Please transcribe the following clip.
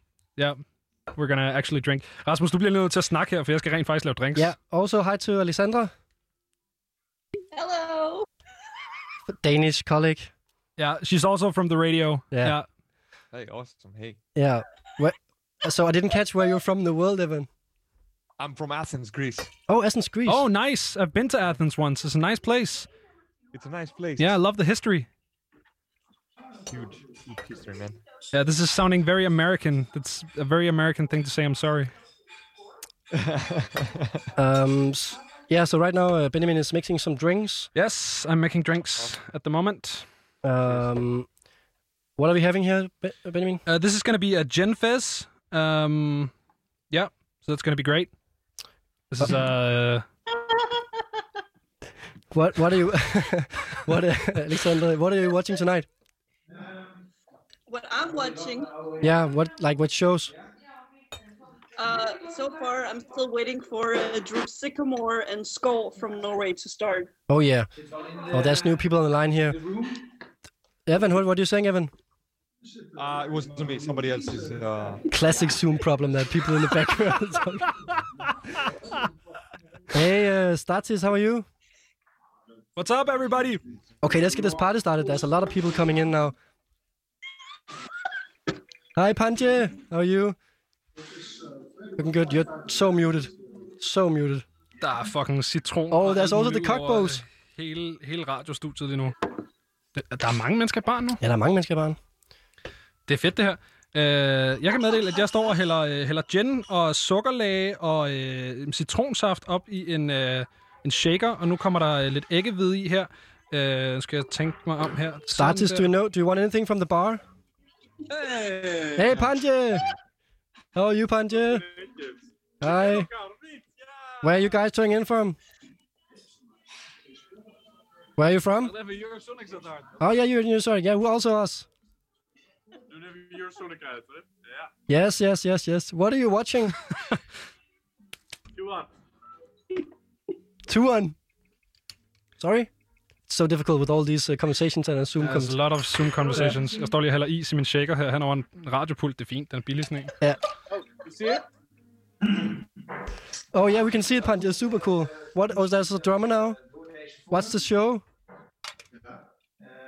yeah, we're gonna actually drink. Rasmus, du bliver lige nødt til at snakke her, for jeg skal rent faktisk lave drinks. Yeah. Also, hi to Alexandra, Hello. Danish colleague. Yeah, she's also from the radio. Yeah. yeah. Hey, awesome. Hey, Yeah. Where, so I didn't er catch where you're from in the world, Evan. I'm from Athens, Greece. Oh, Athens, Greece. Oh, nice. I've been to Athens once. It's a nice place. It's a nice place. Yeah, I love the history. huge, huge history, man. Yeah, this is sounding very American. That's a very American thing to say. I'm sorry. Um. s- yeah. So right now, uh, Benjamin is mixing some drinks. Yes, I'm making drinks at the moment. Um. What are we having here, Be- Benjamin? Uh, this is going to be a gin fizz. Um, yeah, so that's going to be great. This is uh, What What are you? what, uh, Alexandra? What are you watching tonight? What I'm watching, Yeah. What like what shows? uh, so far, I'm still waiting for uh, Drew Sycamore and Skull from Norway to start. Oh yeah. Oh, there's new people on the line here. Evan, what, what are you saying, Evan? Uh, it wasn't me. Somebody else is. Uh, Classic Zoom problem that people in the background. hey, uh, Statis, how are you? what's up, everybody? Okay, let's get this party started. There's a lot of people coming in now. Hi, Panje. How are you? Looking good. You're so muted. So muted. Der er fucking citron. Oh, og there's alt also muligt the over, cockbows. øh, Hele, hele radiostudiet lige nu. Der- Der er mange mennesker i barn nu. Ja, der er mange mennesker i baren. Det er fedt, det her. Øh, jeg kan meddele, at jeg står og hælder, øh, hælder gin og sukkerlage og øh, citronsaft op i en, øh, en shaker, og nu kommer der øh, lidt æggehvide i her. Øh, nu skal jeg tænke mig om her. Statis, do you know? Do you want anything from the bar? Hey, hey Panje. How are you, Panje? Hi. Where are you guys tuning in from? Where are you from? Whatever Eurosonics er daar. Oh yeah, you're you're sorry. Yeah, who also us? Doe even Eurosonic uit, hè? Ja. Yes, yes, yes, yes. What are you watching? Doe aan. Two one. Sorry. It's so difficult with all these uh, conversations and uh, Zoom There's a conversations. lot of Zoom conversations. Jeg står lige og hælder is i min shaker her hen over en radiopult. Det er fint, den er billig sådan en. Yeah. Zie je? Oh yeah, we can see it, Punch. It's super cool. What? Oh, there's a drummer now. What's the show?